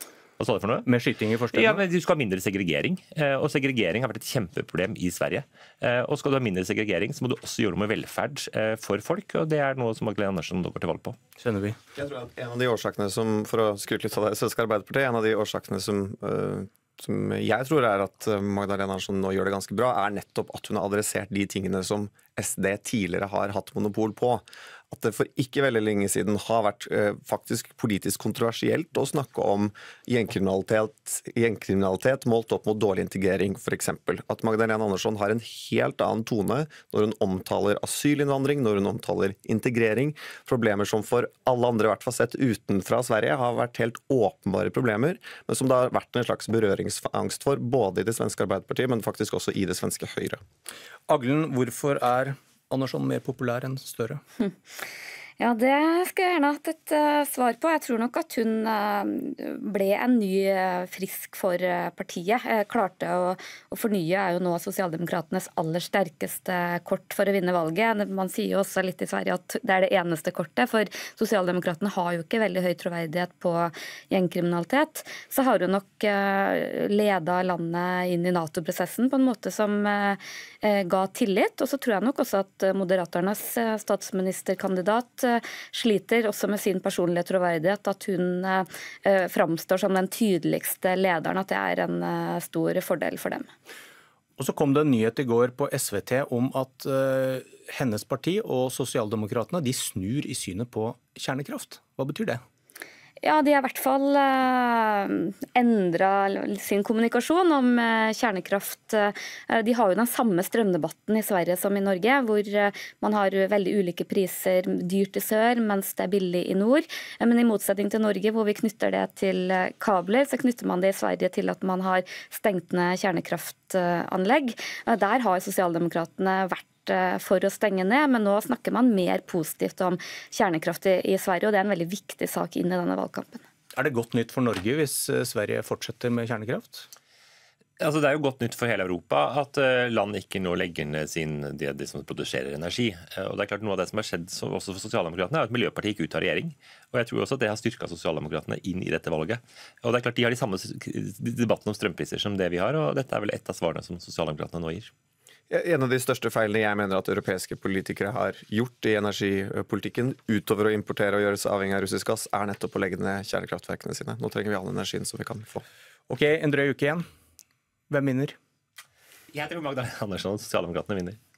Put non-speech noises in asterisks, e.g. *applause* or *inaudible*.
Hva sa du for noe? Med skyting i forstedene? Ja, men Du skal ha mindre segregering. Eh, og segregering har vært et kjempeproblem i Sverige. Eh, og skal du ha mindre segregering, så må du også gjøre noe med velferd eh, for folk. Og det er noe som Magdalena Andersen nå går til valg på. Skjønner vi. Jeg tror at en av de årsakene som, For å skryte litt av deg, svenske Arbeiderpartiet, en av de årsakene som som jeg tror er at Magdalena Andersen nå gjør det ganske bra, er nettopp at hun har adressert de tingene som SD tidligere har hatt monopol på at det for ikke veldig lenge siden har vært eh, faktisk politisk kontroversielt å snakke om gjengkriminalitet, gjengkriminalitet målt opp mot dårlig integrering, f.eks. At Magdalena Andersson har en helt annen tone når hun omtaler asylinnvandring, når hun omtaler integrering. Problemer som for alle andre, i hvert fall sett utenfra Sverige, har vært helt åpenbare problemer, men som det har vært en slags berøringsangst for, både i det svenske Arbeiderpartiet, men faktisk også i det svenske Høyre. Aglen, hvorfor er Andersson mer populær enn Støre? *laughs* Ja, det skulle jeg gjerne hatt et uh, svar på. Jeg tror nok at hun uh, ble en ny uh, frisk for partiet. klarte å, å, fornye er jo nå sosialdemokratenes aller sterkeste kort for å vinne valget. Man sier jo også litt i Sverige at det er det eneste kortet, for sosialdemokratene har jo ikke veldig høy troverdighet på gjengkriminalitet. Så har hun nok leda landet inn i Nato-prosessen på en måte som ga tillit. Og så tror jeg nok også at Moderaternes statsministerkandidat sliter også med sin personlige troverdighet. At hun eh, framstår som den tydeligste lederen. At det er en eh, stor fordel for dem. Og Så kom det en nyhet i går på SVT om at hennes parti og Sosialdemokratene de snur i synet på kjernekraft. Hva betyr det? Ja, de har i hvert fall uh, eh, endra sin kommunikasjon om uh, kjernekraft. Uh, de har jo den samme strømdebatten i Sverige som i Norge, hvor man har veldig ulike priser, dyrt i sør, mens det er billig i nord. men i motsetning til Norge, hvor vi knytter det til kabler, så knytter man det i Sverige til at man har stengt ned kjernekraftanlegg. der har sosialdemokratene vært Eh, for å stenge ned, men nå snakker man mer positivt om kjernekraft i Sverige, og det er en veldig viktig sak inn i denne valgkampen. Er det godt nytt for Norge hvis eh, Sverige fortsetter med kjernekraft? Altså, det er jo godt nytt for hele Europa at uh, land ikke nå legger ned sin, det, de som produserer energi. Og det er klart Noe av det som har skjedd også for Sosialdemokratene, er at Miljøpartiet gikk ut av regjering. Og jeg tror også at det har styrka Sosialdemokratene inn i dette valget. Og det er klart De har de samme debattene om strømpriser som det vi har, og dette er vel et av svarene som Sosialdemokratene nå gir. En av de største feilene jeg mener at europeiske politikere har gjort i energipolitikken, utover å importere og gjøre seg avhengig av russisk gass, er nettopp å legge ned kjernekraftverkene sine. Nå trenger vi all energien som vi kan få. Ok, En drøy uke igjen. Hvem vinner? Jeg tror Magdalena Andersson og Sosialdemokratene vinner.